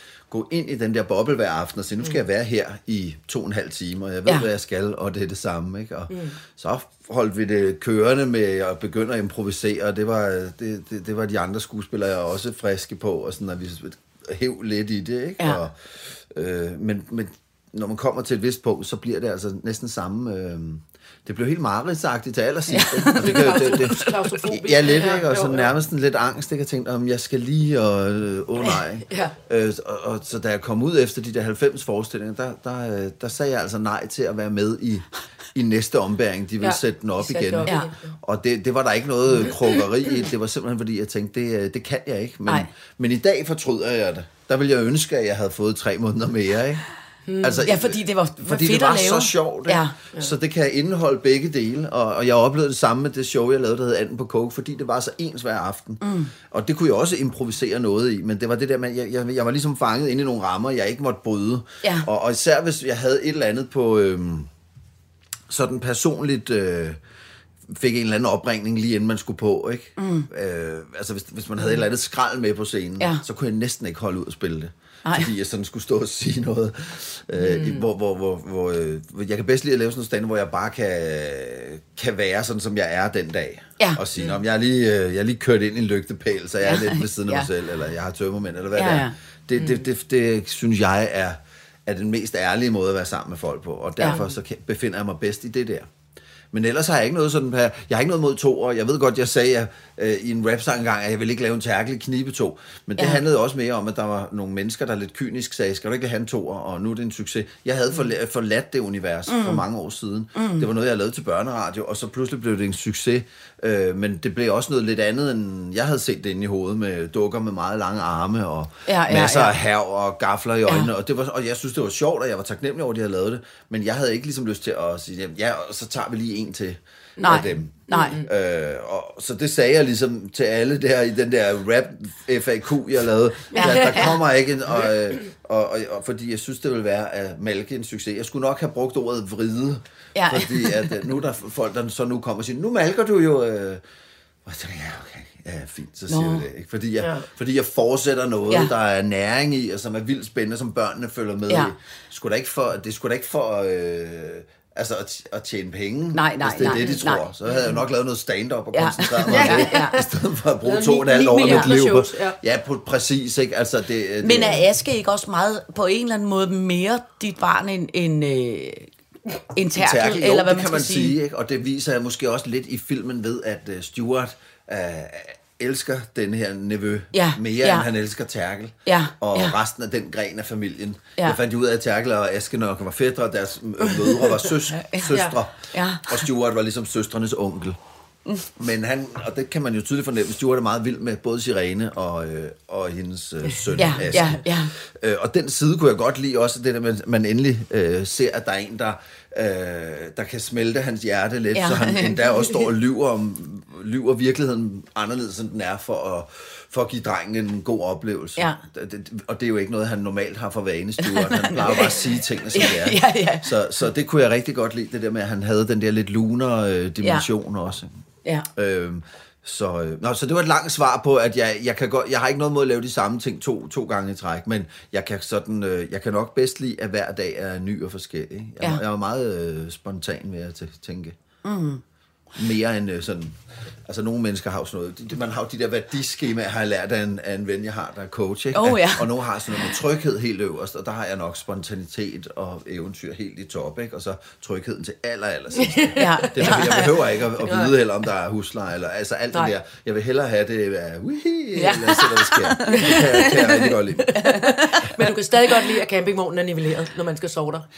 gå ind i den der boble hver aften og sige, nu skal jeg være her i to og en halv time, og jeg ved, Ja. ja. hvad jeg skal, og det er det samme. Ikke? Og mm. så holdt vi det kørende med at begynde at improvisere, og det var, det, det, det var de andre skuespillere også friske på, og sådan, at vi hæv lidt i det. Ikke? Ja. Og, øh, men, men når man kommer til et vist punkt, så bliver det altså næsten samme... Øh, det blev helt mareridtsagtigt til allersidst. ikke? Og det, kan, det, det. Ja, lidt, Ja, ikke? Og så nærmest en lidt angst, ikke? Jeg tænkte, om jeg skal lige, og øh, åh nej. Ja. Øh, og, og, så da jeg kom ud efter de der 90 forestillinger, der, der, øh, der sagde jeg altså nej til at være med i, i næste ombæring. De ville Ja, ja, sætte den op igen. op Ja. Og det, det var der ikke noget krukkeri i. Det var simpelthen fordi, jeg tænkte, det, øh, det kan jeg ikke. Men, Nej. men i dag fortryder jeg det. Der ville jeg ønske, at jeg havde fået tre måneder mere, ikke? Hmm. Altså, Ja, fordi det var, var fordi fedt det var at lave. så sjovt, ikke? Ja. Ja. så det kan indeholde begge dele, og, og jeg oplevede det samme med det show, jeg lavede, der hed Anden på Coke, fordi det var så ens hver aften, mm. og det kunne jeg også improvisere noget i, men det var det der med, jeg, jeg, jeg var ligesom fanget inde i nogle rammer, jeg ikke måtte bryde, Ja. og, og især hvis jeg havde et eller andet på øhm, sådan personligt... Øh, fik en eller anden opringning lige inden man skulle på, ikke? Mm. Øh, altså hvis, hvis man havde et eller andet skrald med på scenen, Ja. så kunne jeg næsten ikke holde ud at spille det. Ej. Fordi jeg sådan skulle stå og sige noget, øh, mm. hvor, hvor, hvor, hvor øh, jeg kan bedst lide at lave sådan noget stand, hvor jeg bare kan, kan være sådan, som jeg er den dag. Ja. Og sige, om jeg er lige, øh, jeg er lige kørt ind i en lygtepæl, så jeg er Ja. lidt ved siden af Ja. mig selv, eller jeg har tømmermænd, eller hvad Ja, det er. ja. Det, det, det, det, synes jeg er, er den mest ærlige måde at være sammen med folk på, og derfor Ja. så kan- befinder jeg mig bedst i det der. Men ellers har jeg ikke noget sådan her. Jeg har ikke noget mod to, og jeg ved godt, jeg sagde at, øh, i en rap engang, at jeg ville ikke lave en tærkel knibe to. Men det Ja. handlede også mere om, at der var nogle mennesker, der lidt kynisk sagde, skal du ikke have en toer, og nu er det en succes. Jeg havde forla- forladt det univers mm. for mange år siden. Mm. Det var noget, jeg lavede til børneradio, og så pludselig blev det en succes. Øh, men det blev også noget lidt andet, end jeg havde set det inde i hovedet, med dukker med meget lange arme, og Ja, ja, masser ja. af hav og gafler i øjnene. Ja. Og, det var, og jeg synes, det var sjovt, og jeg var taknemmelig over, at de havde lavet det. Men jeg havde ikke ligesom lyst til at sige, ja, og så tager vi lige en til Nej, af dem. nej. Øh, og, så det sagde jeg ligesom til alle der i den der rap FAQ, jeg lavede. Ja. Der, der kommer ikke en, og, øh, og, og, og, fordi jeg synes, det ville være at malke en succes. Jeg skulle nok have brugt ordet vride, Ja. fordi at, øh, nu er der folk, der så nu kommer og siger, nu malker du jo... Øh, og jeg tænker, ja, okay, ja, fint, så siger Nå. vi det. Ikke? Fordi, jeg, Ja. fordi jeg fortsætter noget, Ja. der er næring i, og som er vildt spændende, som børnene følger med Ja. i. Sgu da ikke for, det er sgu da ikke for... Øh, Altså at, at tjene penge, Nej, nej, hvis det er nej, det, de nej. tror. Så havde jeg jo nok lavet noget stand-up og Ja. koncentreret mig Ja, det, ja. i stedet for at bruge to og et halvt ni- år af mit liv på. ja. Ja, på, præcis. Ikke? Altså, det, det, Men er Aske ikke også meget, på en eller anden måde, mere dit barn end, end, øh, end Terkel, Terkel, jo, eller hvad man kan man sige? sige, ikke? og det viser jeg måske også lidt i filmen ved, at uh, Stuart uh, elsker den her nevø Ja, mere, ja. end han elsker Terkel. Ja, og ja. resten af den gren af familien. Ja. Jeg fandt ud af, at Terkel og Aske nok var fædre, og deres mødre var søs, søstre, Ja. og Stuart var ligesom søstrenes onkel. Men han, og det kan man jo tydeligt fornemme, Stuart er meget vild med både Sirene og, øh, og hendes øh, søn Ja, Aske. ja, ja. Øh, og den side kunne jeg godt lide også, det der med, at man endelig øh, ser, at der er en, der, øh, der kan smelte hans hjerte lidt, Ja. ja. så han endda også står og lyver, om, lyver virkeligheden anderledes, end den er, for at, for at give drengen en god oplevelse. Ja. Det, og det er jo ikke noget, han normalt har for vane, Stuart. Han plejer bare at sige tingene, som det er. Ja, ja. Så, så det kunne jeg rigtig godt lide, det der med, at han havde den der lidt luner øh, dimension ja. også. Ja. Øhm, så, øh, nå, så det var et langt svar på, at jeg, jeg, kan godt, jeg har ikke noget mod at lave de samme ting to, to gange i træk, men jeg kan, sådan, øh, jeg kan nok bedst lide, at hver dag er ny og forskellig. Jeg, Ja. jeg er meget øh, spontan ved at tæ- tænke. Mm. Mere end øh, sådan... Altså, nogle mennesker har jo sådan noget... Man har jo de der værdiskemaer, har jeg lært af en, af en ven, jeg har, der er coach, ikke? Oh, ja. Og nogle har sådan noget med tryghed helt øverst, og der har jeg nok spontanitet og eventyr helt i top, ikke? Og så trygheden til aller, aller sidst. Ja. Det er, jeg behøver ikke at, at vide heller, om der er husleje, eller altså alt Nej. det der. Jeg vil hellere have det af, wihi, Ja. ja. eller se, hvad der sker. Det kan, jeg- kan jeg rigtig godt lide. Men du kan stadig godt lide, at campingvognen er nivelleret, når man skal sove der.